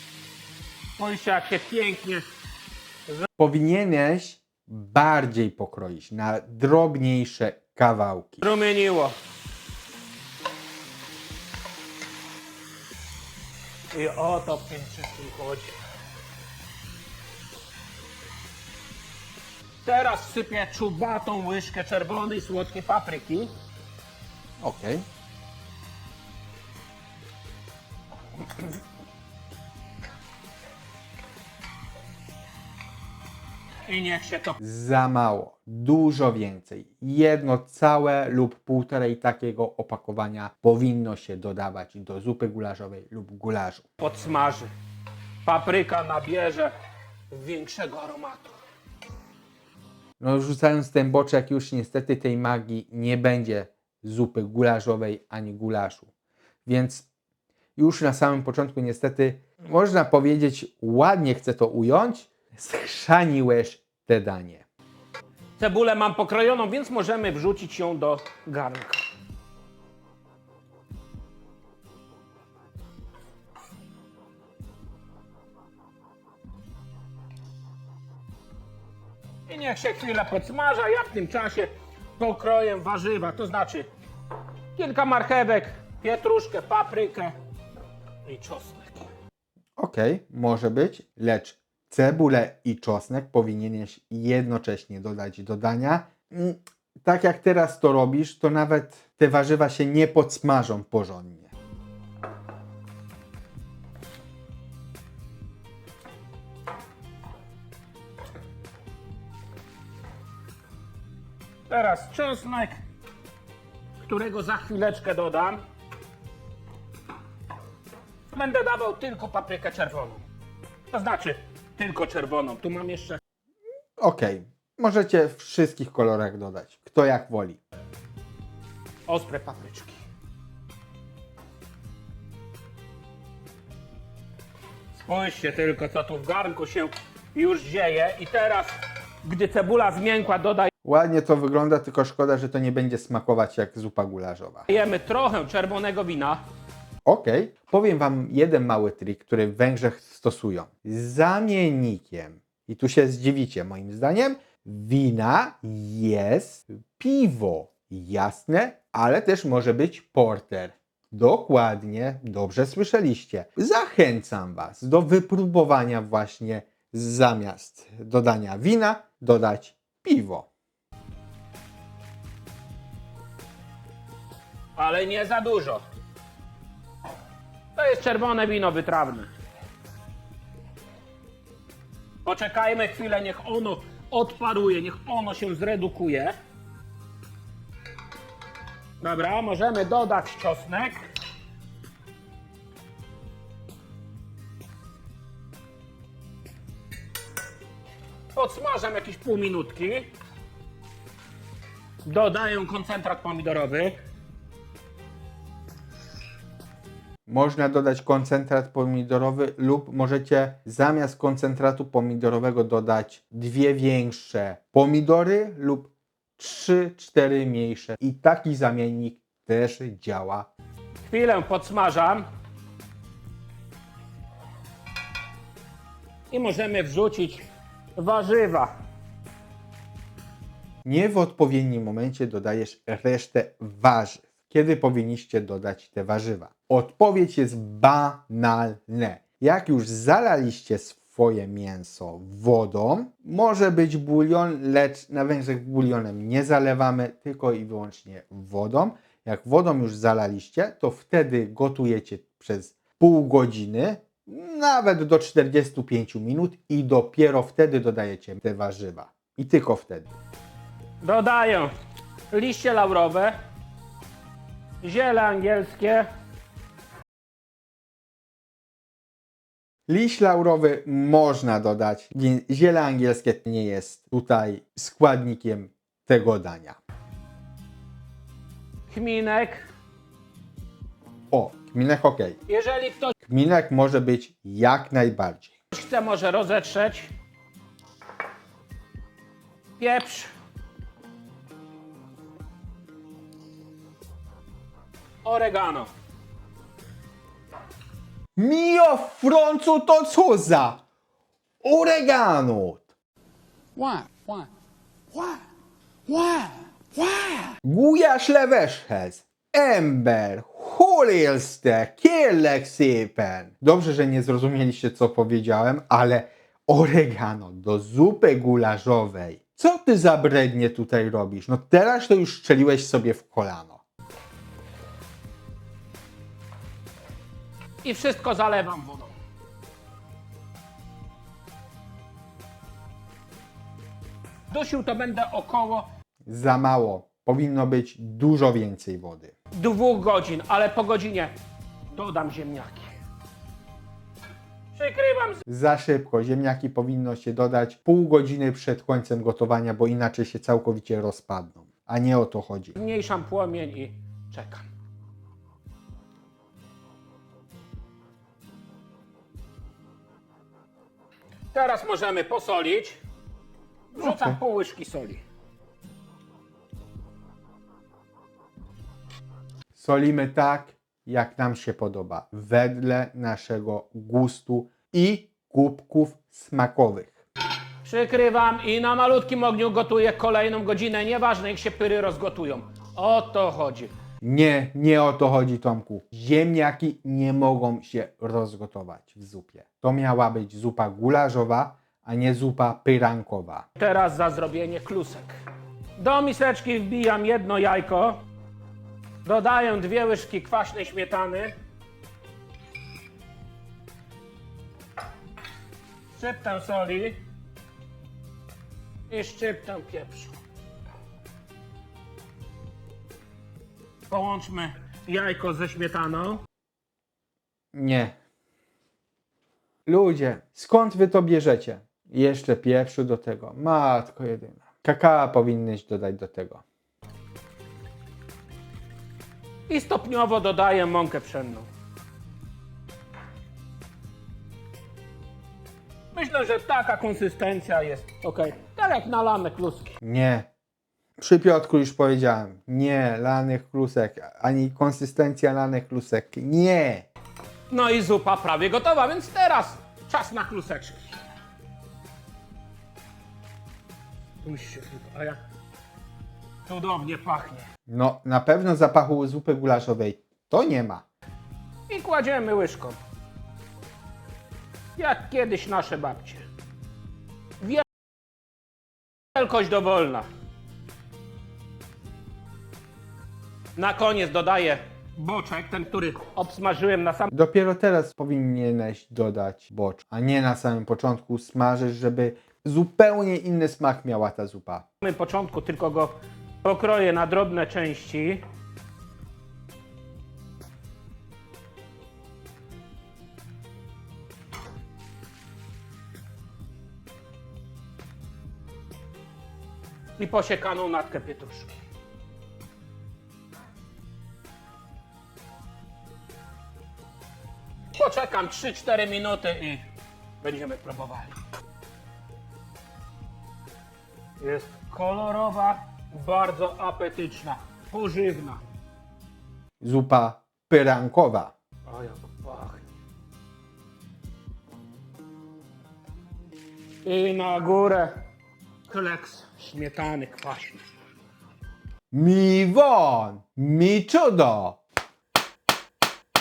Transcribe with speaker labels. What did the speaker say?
Speaker 1: Spójrzcie, jakie pięknie.
Speaker 2: Powinieneś bardziej pokroić na drobniejsze kawałki.
Speaker 1: Rumieniło. I o to w tym wszystkim chodzi. Teraz sypię czubatą łyżkę czerwonej, słodkiej papryki.
Speaker 2: Ok.
Speaker 1: I niech się to
Speaker 2: Za mało. Dużo więcej. Jedno całe lub półtorej takiego opakowania powinno się dodawać do zupy gulaszowej lub gulaszu.
Speaker 1: podsmaży. Papryka nabierze większego aromatu.
Speaker 2: No rzucając ten boczek już niestety tej magii nie będzie zupy gulaszowej ani gulaszu. Więc już na samym początku niestety można powiedzieć, ładnie chcę to ująć, schrzaniłeś te danie.
Speaker 1: Cebulę mam pokrojoną, więc możemy wrzucić ją do garnka. I niech się chwilę podsmaża, ja w tym czasie pokroję warzywa, to znaczy kilka marchewek, pietruszkę, paprykę i czosnek.
Speaker 2: Ok, może być, lecz cebulę i czosnek powinieneś jednocześnie dodać do dania. Mm, Tak jak teraz to robisz, to nawet te warzywa się nie podsmażą porządnie.
Speaker 1: Teraz czosnek, którego za chwileczkę dodam. Będę dawał tylko paprykę czerwoną. To znaczy tylko czerwoną. Tu mam jeszcze
Speaker 2: Ok, możecie w wszystkich kolorach dodać, kto jak woli.
Speaker 1: ostre papryczki. Spójrzcie tylko, co tu w garnku się już dzieje. I teraz, gdy cebula zmiękła, dodajemy
Speaker 2: Ładnie to wygląda, tylko szkoda, że to nie będzie smakować jak zupa gulaszowa.
Speaker 1: trochę czerwonego wina.
Speaker 2: Ok, powiem Wam jeden mały trik, który w Węgrzech stosują. Zamiennikiem, i tu się zdziwicie moim zdaniem, wina jest piwo. Jasne, ale też może być porter. Dokładnie, dobrze słyszeliście. Zachęcam Was do wypróbowania właśnie zamiast dodania wina, dodać piwo.
Speaker 1: ale nie za dużo. To jest czerwone wino wytrawne. Poczekajmy chwilę, niech ono odparuje, niech ono się zredukuje. Dobra, możemy dodać czosnek. Podsmażam jakieś pół minutki. Dodaję koncentrat pomidorowy.
Speaker 2: Można dodać koncentrat pomidorowy lub możecie zamiast koncentratu pomidorowego dodać dwie większe pomidory lub trzy, cztery mniejsze. I taki zamiennik też działa.
Speaker 1: Chwilę podsmażam. I możemy wrzucić warzywa.
Speaker 2: Nie w odpowiednim momencie dodajesz resztę warzyw. Kiedy powinniście dodać te warzywa? Odpowiedź jest banalna. Jak już zalaliście swoje mięso wodą, może być bulion, lecz na Węgrzech bulionem nie zalewamy, tylko i wyłącznie wodą. Jak wodą już zalaliście, to wtedy gotujecie przez pół godziny, nawet do 45 minut i dopiero wtedy dodajecie te warzywa. I tylko wtedy.
Speaker 1: Dodaję liście laurowe, ziele angielskie,
Speaker 2: Liść laurowy można dodać, więc ziele angielskie nie jest tutaj składnikiem tego dania.
Speaker 1: kminek.
Speaker 2: O, kminek ok.
Speaker 1: Jeżeli ktoś
Speaker 2: Kminek może być jak najbardziej.
Speaker 1: chce, może rozetrzeć. Pieprz. Oregano.
Speaker 2: Mio Froncu to co za? Oregano!
Speaker 3: Why? Why? Why? Why? Why?
Speaker 2: Gulyás leveshez, ember, hol élsz te? Kérlek szépen! Dobrze, że nie zrozumieliście, co powiedziałem, ale oregano do zupy gulaszowej. Co ty za brednie tutaj robisz? No teraz to już strzeliłeś sobie w kolano.
Speaker 1: I wszystko zalewam wodą. Dusił to będę około
Speaker 2: Za mało. Powinno być dużo więcej wody.
Speaker 1: dwóch godzin, ale po godzinie dodam ziemniaki. Przykrywam z...
Speaker 2: Za szybko. Ziemniaki powinno się dodać pół godziny przed końcem gotowania, bo inaczej się całkowicie rozpadną. A nie o to chodzi.
Speaker 1: zmniejszam płomień i czekam. Teraz możemy posolić. Wrzucam
Speaker 2: Okej.
Speaker 1: pół łyżki soli.
Speaker 2: Solimy tak, jak nam się podoba, wedle naszego gustu i kubków smakowych.
Speaker 1: Przykrywam i na malutkim ogniu gotuję kolejną godzinę. Nieważne, jak się pyry rozgotują. O to chodzi.
Speaker 2: Nie, nie o to chodzi, Tomku. Ziemniaki nie mogą się rozgotować w zupie. To miała być zupa gularzowa, a nie zupa pyrankowa.
Speaker 1: Teraz za zrobienie klusek. Do miseczki wbijam jedno jajko. Dodaję dwie łyżki kwaśnej śmietany. Szczyptę soli. I szczyptę pieprzu. Połączmy jajko ze śmietaną.
Speaker 2: Nie. Ludzie, skąd wy to bierzecie? Jeszcze pieprzu do tego. Matko jedyna. Kakao powinnyś dodać do tego.
Speaker 1: I stopniowo dodaję mąkę pszenną. Myślę, że taka konsystencja jest ok. Tak jak nalane kluski.
Speaker 2: Nie. Przy Piotrku już powiedziałem. Nie, lanych klusek, ani konsystencja lanych klusek. Nie.
Speaker 1: No i zupa prawie gotowa, więc teraz czas na kluseczki. Tylko, a jak cudownie pachnie.
Speaker 2: No, na pewno zapachu zupy gulaszowej to nie ma.
Speaker 1: I kładziemy łyżką. Jak kiedyś nasze babcie. Wiel- Wielkość dowolna. Na koniec dodaję boczek, ten, który obsmażyłem na samym
Speaker 2: Dopiero teraz powinieneś dodać bocz, a nie na samym początku smażysz, żeby zupełnie inny smak miała ta zupa.
Speaker 1: początku, tylko go pokroję na drobne części. I posiekaną natkę pietruszki. Poczekam 3-4 minuty i będziemy próbowali. Jest kolorowa, bardzo apetyczna, pożywna.
Speaker 2: Zupa pyrankowa.
Speaker 1: O jak pachnie. I na górę kleks śmietany kwaśny.
Speaker 2: Mi won! Mi cudo!